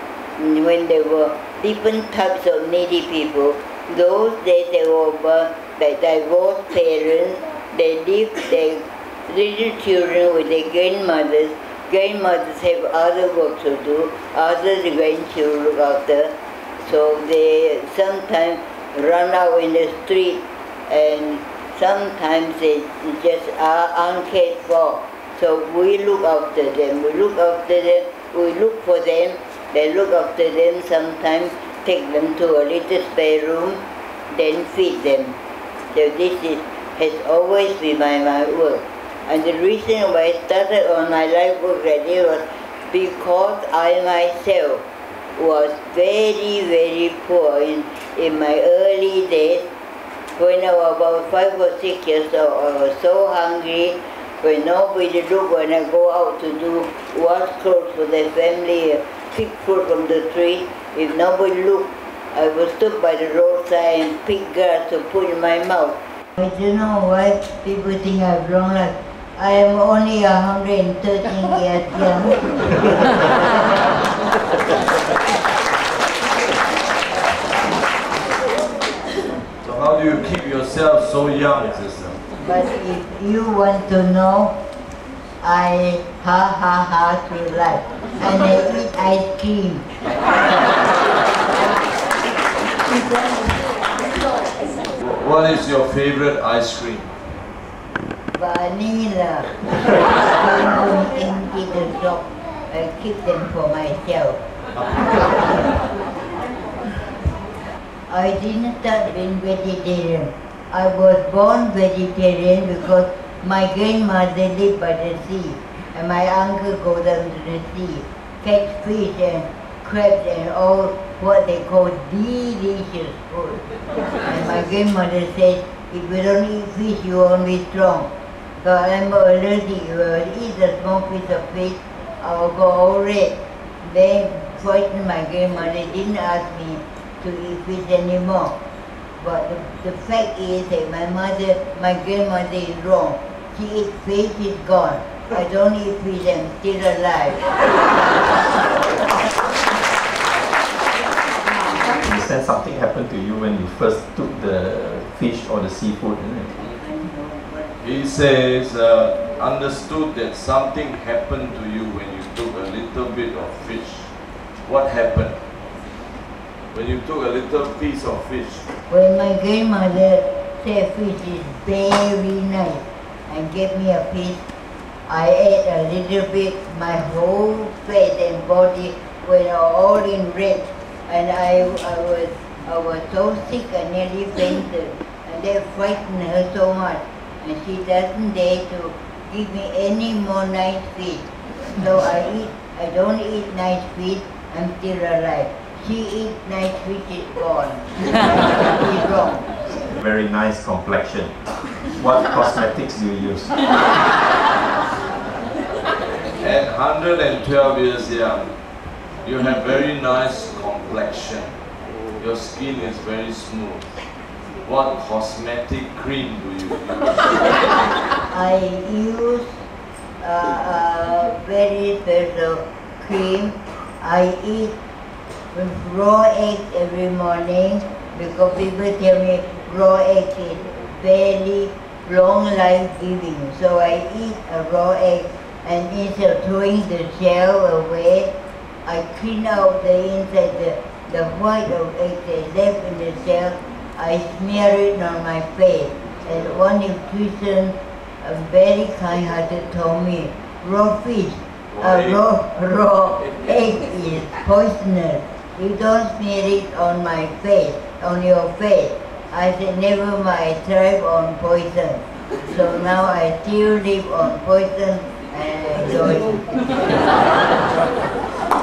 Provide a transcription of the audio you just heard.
mm, when there were different types of needy people. Those days they were like divorced parents, they leave their little children with their grandmothers. Grandmothers have other work to do, other grandchildren look after. So they sometimes run out in the street and sometimes they just are uncared for. So we look after them, we look after them, we look for them, they look after them, sometimes take them to a little spare room, then feed them. So this is, has always been my, my work. And the reason why I started on my life work radio was because I myself was very, very poor in, in my early days. When I was about five or six years old, I was so hungry. When nobody looked when I go out to do wash clothes for the family, pick fruit from the tree. If nobody looked, I was stop by the roadside and pick grass to put in my mouth. I don't know why people think I've grown like I am only 113 years young. So how do you keep yourself so young, sister? But if you want to know, I ha ha ha to life. And I eat ice cream. What is your favorite ice cream? Vanilla. I don't into the shop. I keep them for myself. I didn't start being vegetarian. I was born vegetarian because my grandmother lived by the sea and my uncle go down to the sea, catch fish and crabs and all what they call delicious food. and my grandmother said, if you don't eat fish, you won't be strong. I'm I eat a small piece of fish, I will go all red. They frightened my grandmother, didn't ask me to eat fish anymore. But the, the fact is that my mother, my grandmother is wrong. She eats fish, she's gone. I don't eat fish, I'm still alive. You said something happened to you when you first took the fish or the seafood? He says, uh, understood that something happened to you when you took a little bit of fish. What happened? When you took a little piece of fish, When my grandmother said fish is very nice and gave me a piece, I ate a little bit, my whole face and body were all in red. And I, I was I was so sick and nearly fainted. And they frightened her so much. And she doesn't dare to give me any more nice fish. So I eat I don't eat nice fish, I'm still alive. She eats nice fish, it's gone. She's wrong. Very nice complexion. What cosmetics do you use? At 112 years young, you have very nice complexion. Your skin is very smooth. What cosmetic cream do you use? I use uh, a very special cream. I eat raw eggs every morning because people tell me raw egg is very long life giving. So I eat a raw egg and instead of throwing the shell away, I clean out the inside, the, the white of egg that's left in the shell. I smear it on my face. And one nutrition, a very kind-hearted told me, raw fish, a raw, raw egg is poisonous. You don't smear it on my face, on your face. I said, never mind, I thrive on poison. So now I still live on poison and I enjoy it.